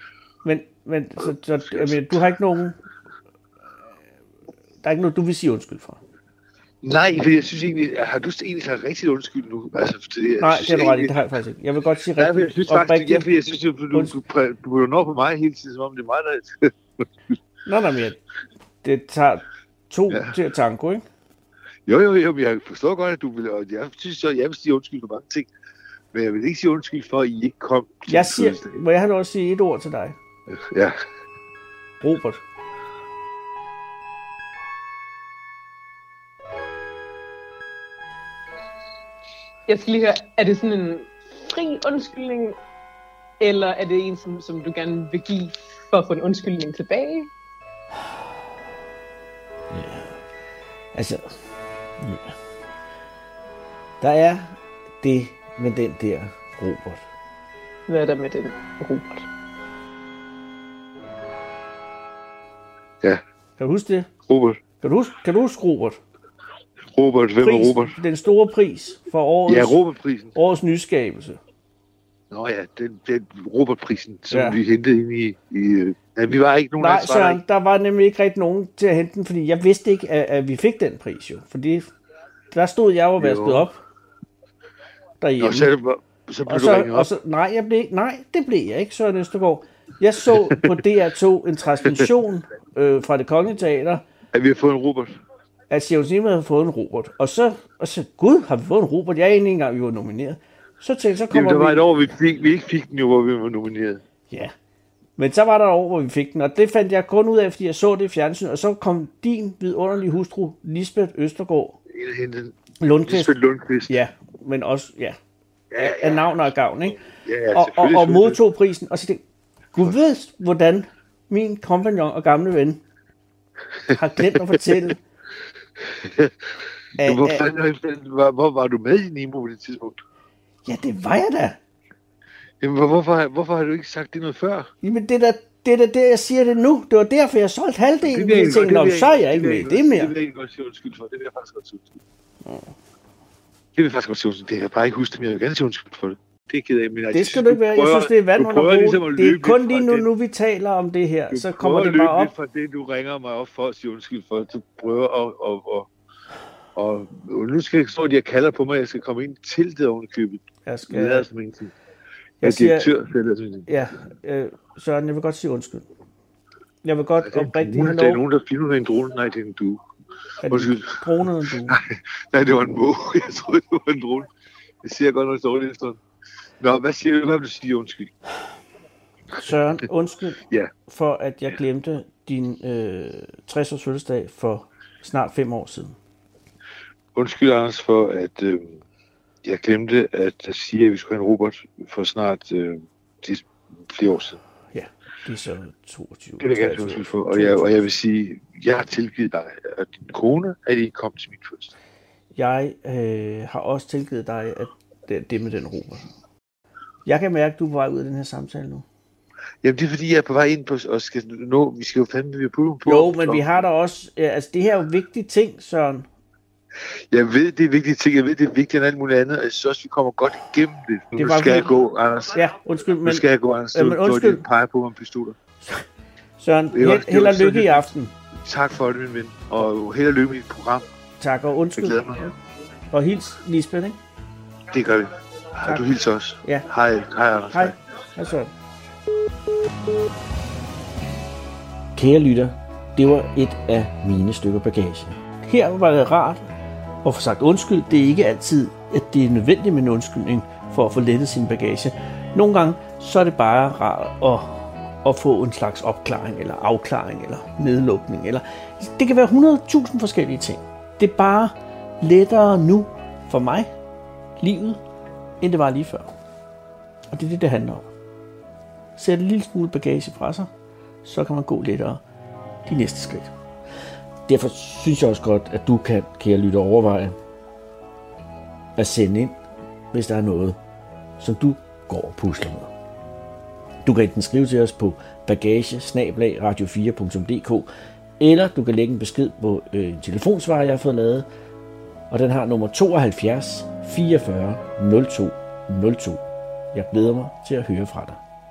Men, men så, så, jamen, du har ikke nogen... Der er ikke noget, du vil sige undskyld for. Nej, for jeg synes egentlig, har du egentlig sagt rigtig undskyld nu? Altså, for det, jeg Nej, det synes er du ret i. egentlig- Det har jeg faktisk ikke. Jeg vil godt sige Nej, for jeg synes faktisk, ja, oprigtigt- for jeg synes, du, du, du, du, præ- du, du når på mig hele tiden, som om det er mig, der... Nå, nej, men jeg- det tager to ja. Ja. til at tango, ikke? Jo, jo, jo, men jeg forstår godt, at du vil, og jeg synes så, jeg vil sige undskyld for mange ting, men jeg vil ikke sige undskyld for, at I ikke kom til Jeg min siger, fødselsdag. må jeg have lov at sige et ord til dig? Ja, Robert. Jeg skal lige høre, er det sådan en fri undskyldning, eller er det en, som, som du gerne vil give for at få en undskyldning tilbage? Altså, ja. der er det med den der Robert. Hvad er der med den, Robert? ja. Kan du huske det? Robert. Kan du huske, kan du huske Robert? Robert, hvem er Robert? Den store pris for årets, Ja, Robert-prisen. årets nyskabelse. Nå ja, den, den Robert-prisen, som Ja. ja. vi hentede ind i... i øh, ja, vi var ikke nogen af Nej, os, var der Søren, ikke. der var nemlig ikke rigtig nogen til at hente den, fordi jeg vidste ikke, at, at vi fik den pris jo. Fordi der stod jeg jo og vasket Jo. op derhjemme. Nå, så, er det bare- så blev Og du så, ringet op. og så, nej, jeg blev, ikke- nej, det blev jeg ikke, Søren Østergaard. Jeg så på DR2 en transmission øh, fra det kongelige teater, At vi har fået en Robert. at Sjævn Simon havde fået en Robert. Og så, og så, gud, har vi fået en Robert? Jeg er ikke engang, vi var nomineret. Så tænkte jeg, så Jamen, kommer der var vi... et år, vi, fik, vi ikke fik den jo, hvor vi var nomineret. Ja. Men så var der et år, hvor vi fik den, og det fandt jeg kun ud af, fordi jeg så det i fjernsyn, og så kom din vidunderlige hustru, Lisbeth Østergaard En af hende, Lundqvist. Lisbeth Lundqvist. Ja, men også, ja, ja, ja, af navn og af gavn, ikke? ja, ja og, og, selvfølgelig, og selvfølgelig. modtog prisen, og så tænkte jeg, Gud ved, hvordan min kompagnon og gamle ven har glemt at fortælle, at, Men Hvor, at, fanden, hvor, hvor var du med i Nemo på det tidspunkt? ja, det var jeg da. Jamen, hvor- hvorfor, hvorfor har du ikke sagt det noget før? Jamen, det er da det, er da der, jeg siger det nu. Det var derfor, jeg solgte halvdelen, vil fordi jeg egentlig godt- tænkte, "Nå, vil så er jeg egentlig- ikke med i vil jeg egentlig godt- det mere. Det vil jeg egentlig godt sige undskyld for. Det vil jeg faktisk godt sige undskyld for. Det vil jeg faktisk godt sige undskyld for. Det kan jeg bare ikke huske, men jeg vil gerne sige undskyld for det. Det er jeg ked af, men altså, jeg Det skal du ikke være. Jeg synes, det er vandhånd at ligesom bruge. Det er kun lige nu, nu vi taler om det her, så kommer det bare op. for det, du ringer mig op for at sige undskyld for. Du prøver at... Og, og, og, og nu skal jeg ikke stå, at jeg kalder på mig, at jeg skal komme ind til det ovenkøbet. Jeg Ja. Det er skal, som ingenting. Jeg er jeg siger, direktør, det er som ingenting. ja, øh, Søren, jeg vil godt sige undskyld. Jeg vil godt oprigtigt have Det er lov, nogen, der filmer med en drone. Nej, det er en due. at Undskyld. dronede du. Nej, det var en måge. Jeg troede, det var en drone. Det siger godt nok dårligt efter. Nå, hvad siger du? Hvad vil du sige? Undskyld. Søren, undskyld Ja. for, at jeg glemte din øh, 60-års fødselsdag for snart fem år siden. Undskyld, Anders, for at øh, jeg glemte at sige, at vi skulle have en Robert for snart øh, det- flere år siden. Det er så 22. Det vil jeg gerne have undskyld for. Og jeg, og jeg vil sige, jeg har tilgivet dig og din kone, at I kom til min fødsel. Jeg øh, har også tilgivet dig, at det, det med den Robert. Jeg kan mærke, at du er på vej ud af den her samtale nu. Jamen, det er fordi, jeg er på vej ind på, og skal nå, vi skal jo fandme, vi har på. Jo, men vi har da også... Ja, altså, det her er jo vigtige ting, Søren. Jeg ved, det er vigtige ting. Jeg ved, det er vigtigere end alt muligt andet. Og jeg synes også, vi kommer godt igennem det. Nu, Det det var skal jeg virkelig- gå, Anders. Ja, undskyld, Nu men skal jeg gå, Anders. Jamen, Nu står undskyld. de og peger på mig med pistoler. Søren, Det var- held, det held var og så lykke i hyggeligt. aften. Tak for det, min ven. Og held og lykke med dit program. Tak, og Jeg undskyld. glæder mig. Og hils Lisbeth, ikke? Det gør vi. Hej, du hilser os. Ja. Hej, hej, Anders. Hej. Hej Søren. Kære lytter, det var et af mine stykker bagage. Her var det rart at få sagt undskyld. Det er ikke altid, at det er nødvendigt med en undskyldning for at få lettet sin bagage. Nogle gange så er det bare rart at, at få en slags opklaring, eller afklaring, eller nedlukning. Eller, det kan være 100.000 forskellige ting. Det er bare lettere nu for mig, livet, end det var lige før. Og det er det, det handler om. Sæt en lille smule bagage fra sig, så kan man gå lettere de næste skridt. Derfor synes jeg også godt, at du kan, kære lytte, overveje at sende ind, hvis der er noget, som du går og pusler med. Du kan enten skrive til os på bagage 4dk eller du kan lægge en besked på øh, en telefonsvarer, jeg har fået lavet, og den har nummer 72 44 02 02. Jeg glæder mig til at høre fra dig.